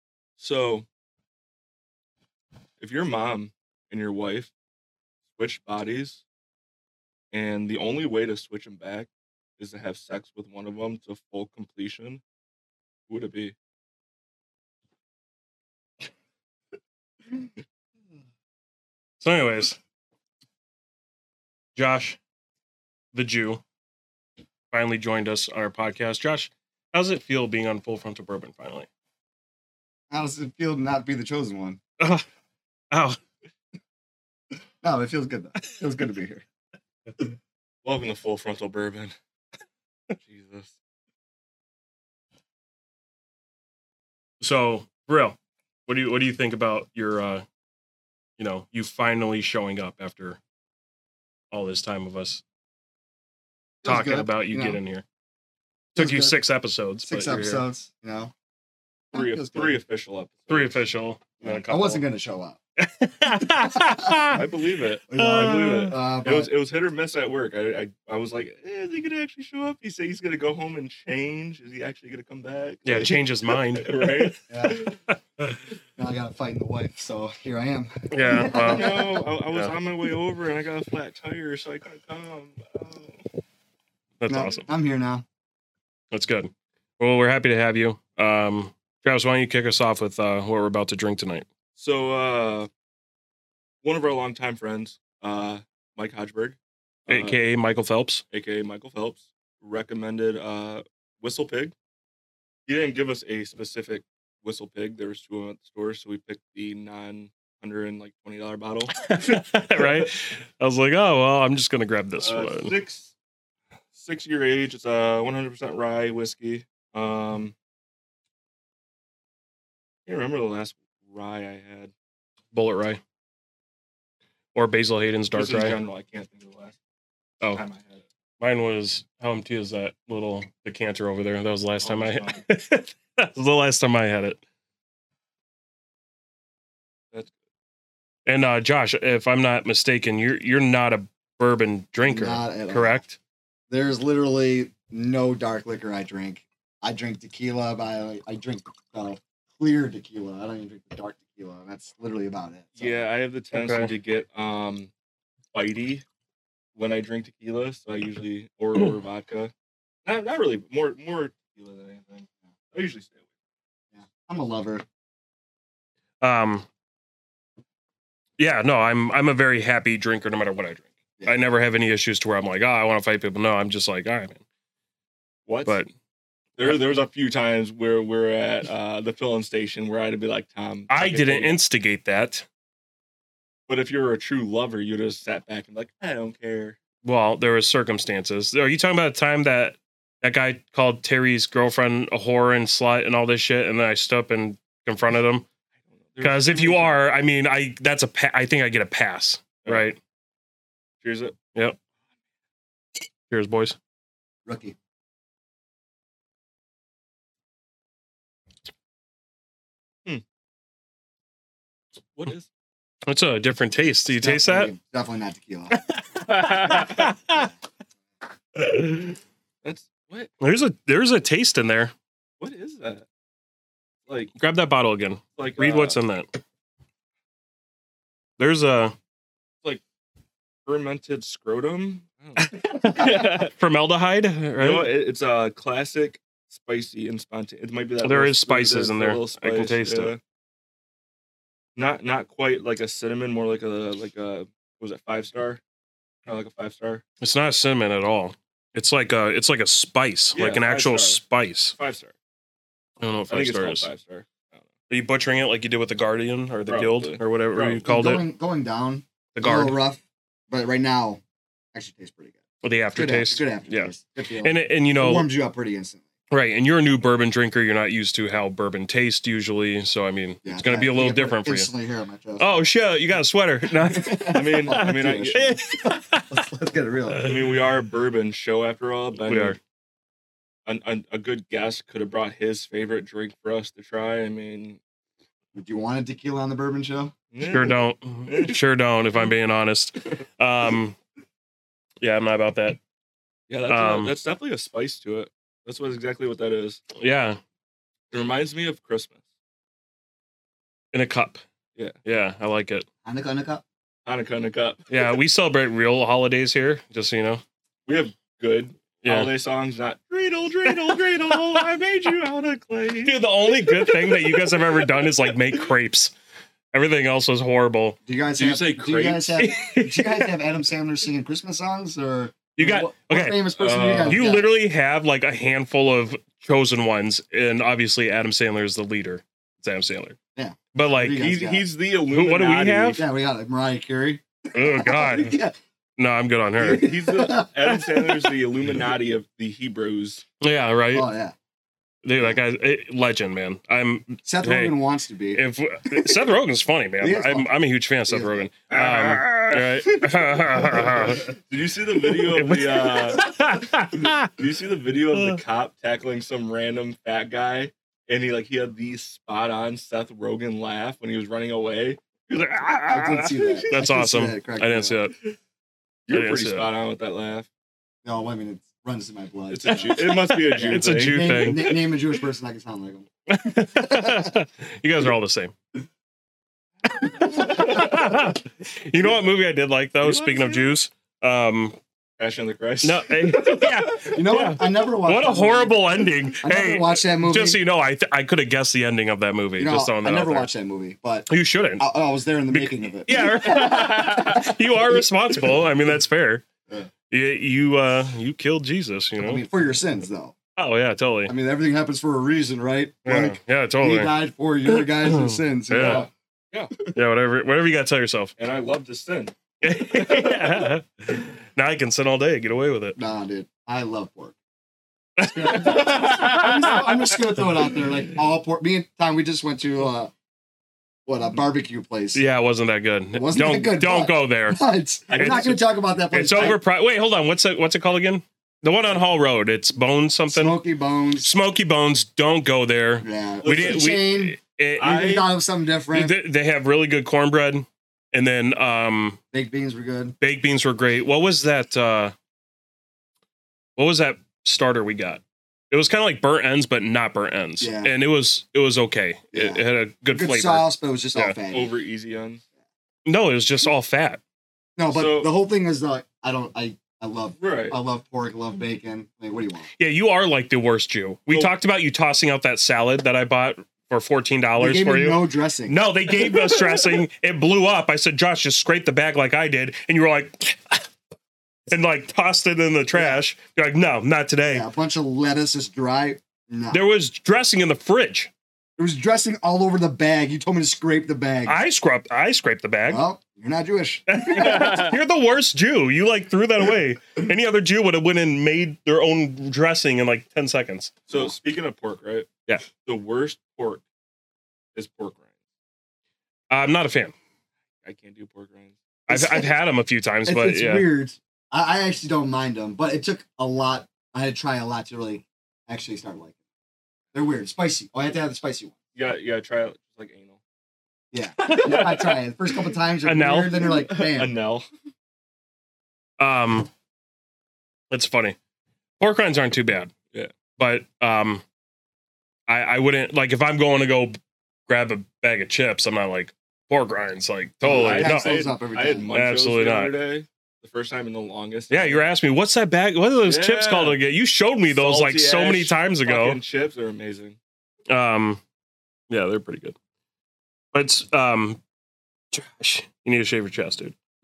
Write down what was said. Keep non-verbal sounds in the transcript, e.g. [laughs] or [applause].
So, if your mom and your wife switched bodies, and the only way to switch them back is to have sex with one of them to full completion, who would it be? So, anyways, Josh, the Jew, finally joined us on our podcast. Josh, how does it feel being on Full Frontal Bourbon finally? How does it feel to not be the chosen one? Oh, No, it feels good though. It feels good to be here. Welcome to Full Frontal Bourbon. [laughs] Jesus. so Brill, what do you what do you think about your, uh you know, you finally showing up after all this time of us Feels talking good, about you know. getting here? Feels Took you good. six episodes. six but you're here. episodes. You know, Yeah, Three, feels good. three official episodes. three official. and then a I couple- [laughs] wasn't gonna show up. I believe it. You know, I believe it. uh, It was but it was hit or miss at work. I I, I was like, eh, is he gonna actually show up? He said he's gonna go home and change. Is he actually gonna come back? yeah, Like, change his [laughs] mind, [laughs] right? [laughs] yeah, [laughs] now I gotta fight the wife, so here I am. Yeah. No, [laughs] well, I, I was Yeah. on my way over and I got a flat tire, so I couldn't come. Oh. that's No, awesome. I'm here now. That's good. Well, we're happy to have you. Um, Travis, why don't you kick us off with uh, what we're about to drink tonight? So uh, one of our longtime friends, uh, Mike Hodgeberg, uh, AKA [laughs] Michael Phelps. [laughs] aka Michael Phelps, recommended uh, Whistle Pig. He didn't give us a specific Whistle Pig. There was two of them at the store, so we picked the nine hundred and like twenty dollar bottle. right? I was like, oh, well, I'm just going to grab this Uh, one. six six year age. It's a one hundred percent rye whiskey. Um, I can't remember the last rye I had. Bullet Rye. Or Basil Hayden's Dark Just in Rye. general, I can't think of the last Oh, time I had it. mine was, how empty is that little decanter over there? That was the last time I Almost had [laughs] That was the last time I had it. That's- And uh, Josh, if I'm not mistaken, you're you're not a bourbon drinker, Not at all. correct? There's literally no dark liquor I drink. I drink tequila, but I, I drink uh, clear tequila. I don't even drink the dark tequila. and That's literally about it. So, Yeah, I have the tendency Okay. to get um bitey when I drink tequila, so I usually or [clears throat] or vodka. Not not really more more tequila than anything. I usually stay away. I'm a lover. Um, yeah, no, I'm I'm a very happy drinker no matter what I drink. Yeah. I never have any issues to where I'm like, oh, I want to fight people. No, I'm just like, all right, man. What? But there there was a few times where we're at uh the filling station where I'd be like, Tom, I can didn't take it." instigate that. But if you're a true lover, you just sat back and like, I don't care. Well, there were circumstances. Are you talking about the time that that guy called Terry's girlfriend a whore and slut and all this shit, and then I stood up and confronted him? I don't know. There was Because a if you few- are, I mean, I that's a pa- I think I get a pass, right? Cheers up. Cheers, boys. Rookie. What [laughs] is? That's a different taste. Do you taste that? Definitely- Definitely not tequila. That's what? there's a there's a taste in there. What is that? Like Grab that bottle again. like Read uh, what's in that. There's a fermented scrotum. [laughs] formaldehyde, You know, right? it, it's a classic, spicy and spontaneous. It might be that There little- is spices the- in the there. little I can taste it. Not not quite like a cinnamon, more like a like a what was it five star? Kind of like a five star, It's not cinnamon at all. It's like a it's like a spice, Yeah, like an five actual star. spice. five star. I don't know what I five think star it's is. called five star. Are you butchering it like you did with the Guardian or the Guild Probably. or whatever Probably. you [laughs] called it? going, Going down. The A Guard little rough, but right now, actually tastes pretty good. or the Good, aftertaste. After, good aftertaste. Good feeling. And it- and you It know warms you up pretty instantly. right, and you're a new bourbon drinker. You're not used to how bourbon tastes usually, so I mean it's gonna be a little different for you. Instantly hair on [laughs] my chest. Oh shit, you got a sweater. [laughs] I mean, I mean, I, Dude, let's, let's get it real. I mean, we are a bourbon show after all. But I We mean, are. an- an- a good guest could have brought his favorite drink for us to try. I mean, Would you want a tequila on the bourbon show? Sure don't. Sure don't, if I'm being honest. Um Yeah, I'm not about that. Yeah, that's, a- Um, that's definitely a spice to it. That's what exactly what that is. Yeah. It reminds me of Christmas. in a cup. Yeah. Yeah, I like it. Hanukkah, Hanukkah. Hanukkah in a cup. Yeah, we celebrate real holidays here, just so you know. We have good Yeah. holiday songs, not dreidel, dreidel, dreidel. I made you out of [laughs] clay. Dude, the only good thing that you guys have ever done is like make crepes. Everything else was horrible. Do you guys Did you have? say do you guys crepes? have? Do you guys have Adam Sandler singing Christmas songs or? You got What, what okay. famous person do you Uh, guys? You got? literally have like a handful of chosen ones, and obviously Adam Sandler is the leader. It's Adam Sandler. Yeah. But like, Rodriguez. He's, Yeah. he's the Who- Illuminati. what do we have? Yeah, we got it. Mariah Carey. oh [laughs] [laughs] god, [laughs] [laughs] yeah. no, I'm good on her. He's the Adam Sandler's the Illuminati of the Hebrews. Yeah, right, Oh yeah. dude. That guy's a legend, man. I'm Seth Hey. Rogen wants to be. if Seth Rogen's funny, man. He is I'm, funny. I'm a huge fan of He Seth is Rogen. Um, [laughs] Did you see the video of the? Uh, [laughs] did you see the video of the cop tackling some random fat guy, and he like he had the spot on Seth Rogen laugh when he was running away. He was like, "Ah!" I did see that. That's I did see awesome. that. [laughs] It I cracked me didn't up. see that. I You're didn't pretty see that. spot on with that laugh. No, I mean it runs in my blood. It's a Jew. It must be a Jew. It's a thing. Jew name, thing. na- name a Jewish person I can sound like him. [laughs] you guys are all the same. [laughs] you know what movie I did like though? You speaking wanna of see Jews, um, [laughs] Passion of the Christ. no, [laughs] eh, yeah, You know Yeah. what? I never watched. what a that movie. horrible ending. I never Hey, watched that movie. just so you know, I th- I could have guessed the ending of that movie. You know, just on I that, out never there. watched Oh. that movie, but You shouldn't. I, I was there in the Bec- making of it. [laughs] yeah, [laughs] you are responsible. I mean, that's fair. Yeah. You you, uh, you killed Jesus. You I know. mean, for your sins, though. oh yeah, totally. I mean, everything happens for a reason, right? Yeah, Like, yeah, he totally. died for your guys' [clears throat] sins. you Yeah. know? Yeah, whatever. Whatever you got to tell yourself. [laughs] [laughs] And I love to sin. now I can sit all day, and get away with it. Nah, dude. I love pork. I'm just, I'm I'm just gonna throw it out there. Like all pork. Me and Tom, we just went to uh, what a barbecue place. [laughs] Yeah, it wasn't that good. It wasn't don't that good, don't but- go [laughs] there. But I'm It's- not gonna talk about that place. It's overpriced. Wait, hold on. What's it what's it called again? The one on Hall Road. It's Bones something. Smoky bones. Smoky Bones. Don't go there. Yeah. We Listen, didn't. Shane, We it, I- we thought of something different. they, they have really good cornbread, and then um, Baked beans were good. baked beans were great. What was that? Uh, what was that starter we got? It was kind of like burnt ends, but not burnt ends, Yeah. and it was it was okay. It, Yeah. it had a good, Good flavor. sauce, but it was just Yeah. all fatty. [laughs] Over easy on. No, it was just all fat. No, but So- the whole thing is like I don't I I love Right. I love pork, I love bacon. Like what do you want? Yeah, you are like the worst Jew. We So- talked about you tossing out that salad that I bought for fourteen They dollars gave for me you. no dressing. no, they gave us [laughs] dressing. It blew up. I said, Josh, just scrape the bag like I did, and you were like, [laughs] and like tossed it in the trash. You're like, no, not today. Yeah, a bunch of lettuce is dry. No. There There was dressing in the fridge. was dressing all over the bag. You told me to scrape the bag. I scrubbed. I scraped the [laughs] bag. well, you're [laughs] not Jewish. You're the worst Jew. You like threw that away. Any other Jew would have went and made their own dressing in like ten seconds. [laughs] So speaking of pork, right? Yeah. The worst pork is pork rinds. I'm not a fan. I can't do pork rinds. I've, I've had them a few times, It's, but it's yeah. weird. I, I actually don't mind them, but it took a lot. I had to try a lot to really actually start liking. them. They're weird, spicy. Oh, I had to have the spicy one. You got you got to try it like anal. [laughs] Yeah, yeah I try it. The first couple times, you're Anel? weird, then you're like, A man, no. Um, it's funny. Pork rinds aren't too bad. Yeah. But um, I I wouldn't like if I'm going to go grab a bag of chips. I'm not like pork rinds. Like totally. I No. Pass those up every I had time. munchos Absolutely the not. other day. The first time in the longest. Yeah, you were asking me what's that bag? What are those chips Yeah. called again? You showed me those like Salty so ass many times ago. Fucking chips are amazing. Um, yeah, they're pretty good. But um, Josh, you need to shave your chest, [laughs] dude.